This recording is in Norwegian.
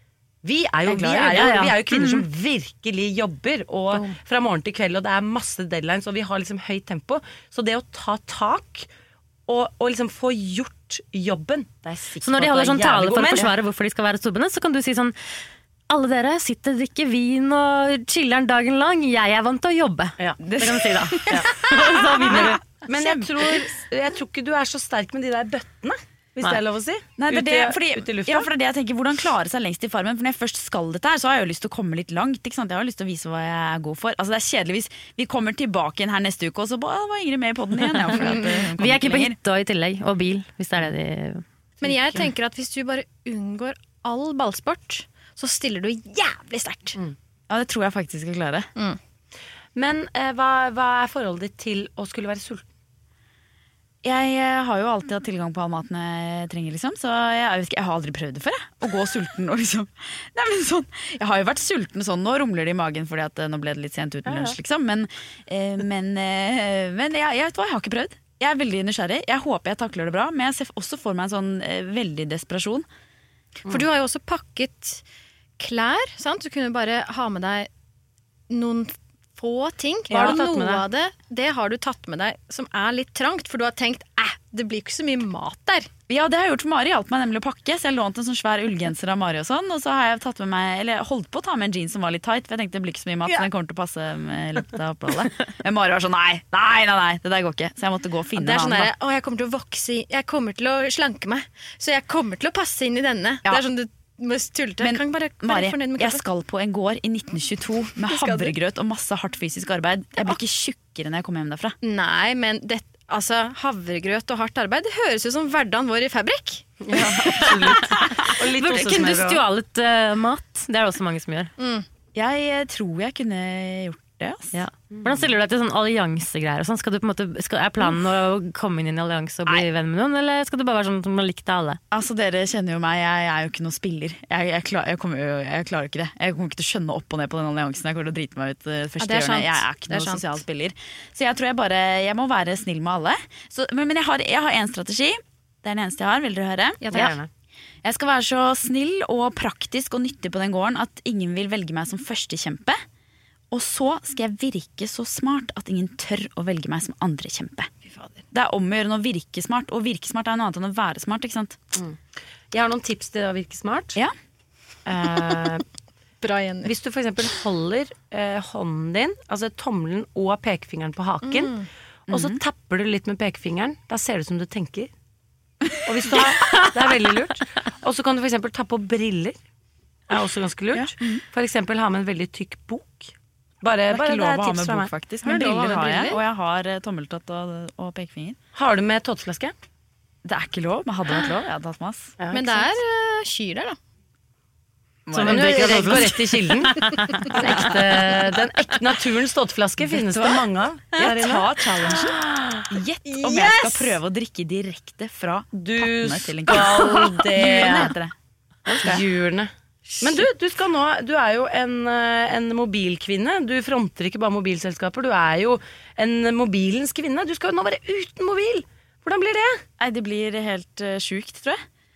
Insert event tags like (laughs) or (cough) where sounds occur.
Vi er jo, vi er jo, ja, ja. vi er jo kvinner som virkelig jobber, og fra morgen til kveld, og det er masse deadlines, og vi har liksom høyt tempo. Så det å ta tak og, og liksom få gjort jobben Så når de holder er sånn tale for å forsvare hvorfor de skal være stubbene, så kan du si sånn alle dere sitter drikker vin og chiller'n dagen lang. Jeg er vant til å jobbe. Ja. Det kan du si, da. (laughs) så vinner du. Men jeg tror, jeg tror ikke du er så sterk med de der bøttene, hvis Nei. det er lov å si. Nei, det er det, fordi, ut i lufta. ja, for det er det jeg tenker, Hvordan klare seg lengst i Farmen? For Når jeg først skal dette her, så har jeg jo lyst til å komme litt langt. Ikke sant? Jeg har lyst til å vise hva jeg er god for. Altså Det er kjedelig hvis vi kommer tilbake igjen her neste uke, og så bare, «Å, var Ingrid med i poden igjen. Ja, (laughs) eh, Vi er ikke på hytta i tillegg, og bil, hvis det er det de Men jeg tenker at hvis du bare unngår all ballsport, så stiller du jævlig sterkt. Ja, det tror jeg faktisk jeg klarer. Men eh, hva, hva er forholdet ditt til å skulle være sulten? Jeg eh, har jo alltid hatt tilgang på all maten jeg trenger, liksom. Så jeg, jeg, jeg har aldri prøvd det før, jeg. Å gå sulten og liksom (laughs) Nei, men sånn Jeg har jo vært sulten sånn, nå rumler det i magen fordi at eh, nå ble det litt sent uten lunsj, liksom. Men, eh, men, eh, men jeg, jeg vet hva, jeg har ikke prøvd. Jeg er veldig nysgjerrig. Jeg håper jeg takler det bra, men jeg ser også for meg en sånn eh, veldig desperasjon. For du har jo også pakket klær, sant? Du kunne bare ha med deg noen få ting. Hva har du noe av det, det har du tatt med deg som er litt trangt, for du har tenkt eh, det blir ikke så mye mat der. Ja, det har jeg gjort for Mari. Hjalp meg nemlig å pakke. Så jeg lånte en sånn svær ullgenser av Mari og sånn. Og så har jeg tatt med meg, eller holdt på å ta med en jeans som var litt tight, for jeg tenkte det blir ikke så mye mat, så den kommer til å passe med løpet av oppholdet. Men Mari var sånn nei, nei, nei, nei, det der går ikke. Så jeg måtte gå og finne Det er en sånn annen. der, å, jeg kommer til å vokse Jeg kommer til å slanke meg, så jeg kommer til å passe inn i denne. Ja. Det er sånn du må tullete. Men kan bare være Mari, fornøyd med jeg skal på en gård i 1922 med havregrøt og masse hardt fysisk arbeid. Jeg blir ikke tjukkere når jeg kommer hjem derfra. Nei, men det, altså, havregrøt og hardt arbeid Det høres ut som hverdagen vår i Fabrik. Ja, absolutt. Og litt (laughs) Kunne du stjålet uh, mat? Det er det også mange som gjør. Jeg eh, tror jeg kunne gjort ass. Ja. Hvordan stiller du deg til sånn alliansegreier? Sånn? Skal du på en måte, skal, er planen å komme inn i en allianse og bli venn med noen, eller skal du bare være sånn som har likt alle? Altså Dere kjenner jo meg, jeg, jeg er jo ikke noen spiller. Jeg, jeg, klar, jeg, kommer klarer ikke det. Jeg kommer ikke til å skjønne opp og ned på den alliansen. Jeg kommer til å drite meg ut eh, første ja, hjørnet. Jeg er ikke noen sosial spiller. Så jeg tror jeg bare Jeg må være snill med alle. Så, men men jeg har én strategi. Det er den eneste jeg har. Vil dere høre? Ja, Ja, gjerne. Jeg skal være så snill og praktisk og nyttig på den gården at ingen vil velge meg som førstekjempe. Og så skal jeg virke så smart at ingen tør å velge meg som andrekjempe. Det er om å gjøre å virke smart, og virke smart er noe annet enn å være smart. ikke sant? Jeg har noen tips til å virke smart. Ja. Eh, (laughs) Bra, Jenny. hvis du f.eks. holder eh, hånden din, altså tommelen og pekefingeren på haken, og så tapper du litt med pekefingeren, da ser det ut som du tenker. Og hvis du har, Det er veldig lurt. Og så kan du f.eks. ta på briller. Det er også ganske lurt. For eksempel ha med en veldig tykk bok. Bare, Det er bare ikke lov å ha med bok, faktisk. Men briller har jeg, og jeg har eh, tommeltott og, og pekefinger. Har du med tåteflaske? Det er ikke lov, men hadde vært lov, jeg hadde hatt mass. Ja, Men det er uh, kyr der, da. Som en drikker går rett i kilden. (laughs) Den ekte, den ekte naturens tåteflaske finnes det mange av. Jeg tar challengen. Gjett om jeg skal prøve å drikke direkte fra Du pappene til en skal Du heter det. Hjulene. Men du, du, skal nå, du er jo en, eh, en mobilkvinne. Du fronter ikke bare mobilselskaper, du er jo en mobilens kvinne. Du skal jo nå være uten mobil! Hvordan blir det? Nei, det blir helt uh, sjukt, tror jeg.